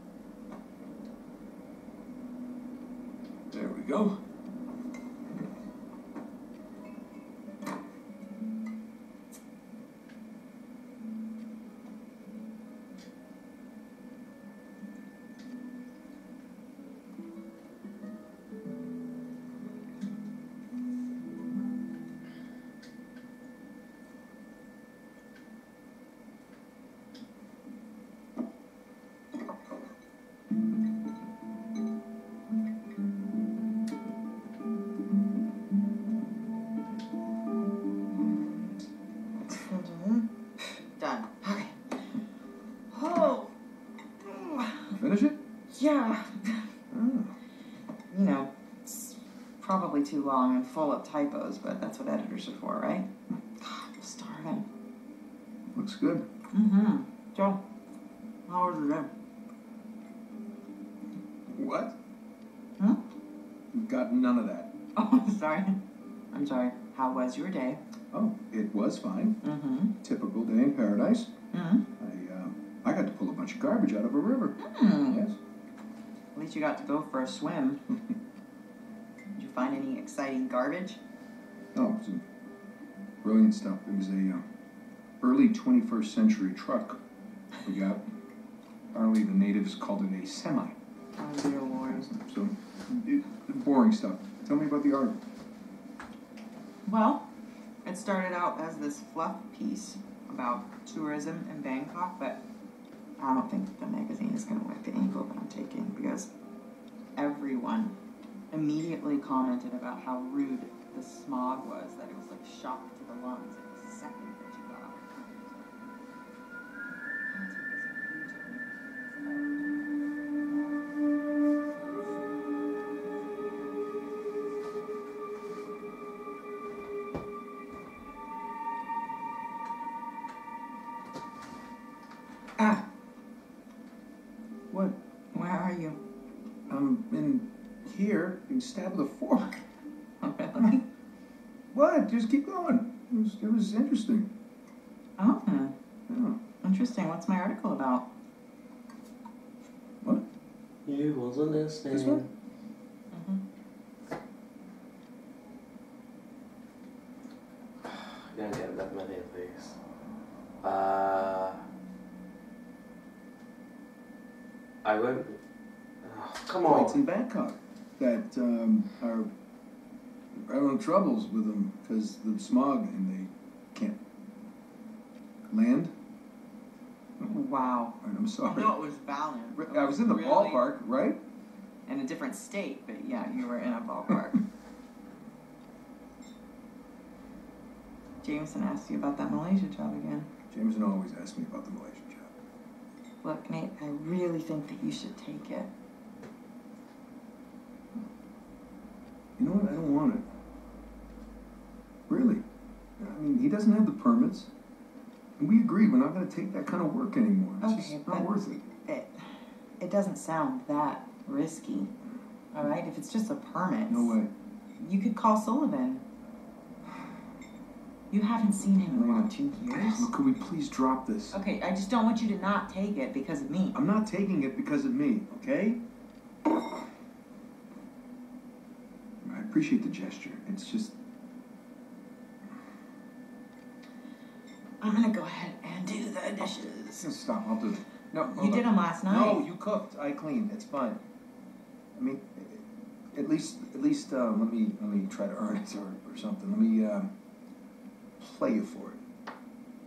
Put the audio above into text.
There we go. Yeah. Oh. You know, it's probably too long and full of typos, but that's what editors are for, right? God, I'm starving. Looks good. Mm-hmm. Joe, how was your day? What? Huh? Got none of that. Oh, sorry. I'm sorry. How was your day? Oh, it was fine. Mm-hmm. Typical day in paradise. Mm-hmm. I, uh, I got to pull a bunch of garbage out of a river. Mm. Yes. At least you got to go for a swim. Did you find any exciting garbage? Oh, it was some brilliant stuff. It was a uh, early 21st century truck we got. Apparently, the natives called it a semi. Oh, dear Lord. So, it, boring stuff. Tell me about the art. Well, it started out as this fluff piece about tourism in Bangkok, but I don't think the magazine is going to wipe the ankle commented about how rude the smog was, that it was like shock to the lungs. In the second here. You stabbed with a fork. Really? What? Just keep going. It was, it was interesting. Oh, Yeah. interesting. What's my article about? What? You wasn't listening. This one? Mm-hmm. Gonna get that many of these. Uh, I won't. Oh, come Flights on. in Bangkok that um, are having troubles with them because the smog and they can't land. Wow. I'm sorry. No, it was valiant. I was in the Really? ballpark, right? In a different state, but yeah, you were in a ballpark. Jameson asked you about that Malaysia job again. Jameson always asks me about the Malaysia job. Look, Nate, I really think that you should take it. You know what? I don't want it. Really. I mean, he doesn't have the permits. And we agreed we're not going to take that kind of work anymore. It's Okay, just not worth it. It, it doesn't sound that risky. All right, if it's just a permit, No way. you could call Sullivan. You haven't seen him in what, two years? Look, could we please drop this? Okay, I just don't want you to not take it because of me. I'm not taking it because of me, okay? I appreciate the gesture. It's just I'm gonna go ahead and do the dishes. stop. I'll do it. No, You did them last night. No, you cooked. I cleaned. It's fine. I mean, at least, at least, uh, let me let me try to earn it or, or something. Let me um, play you for it.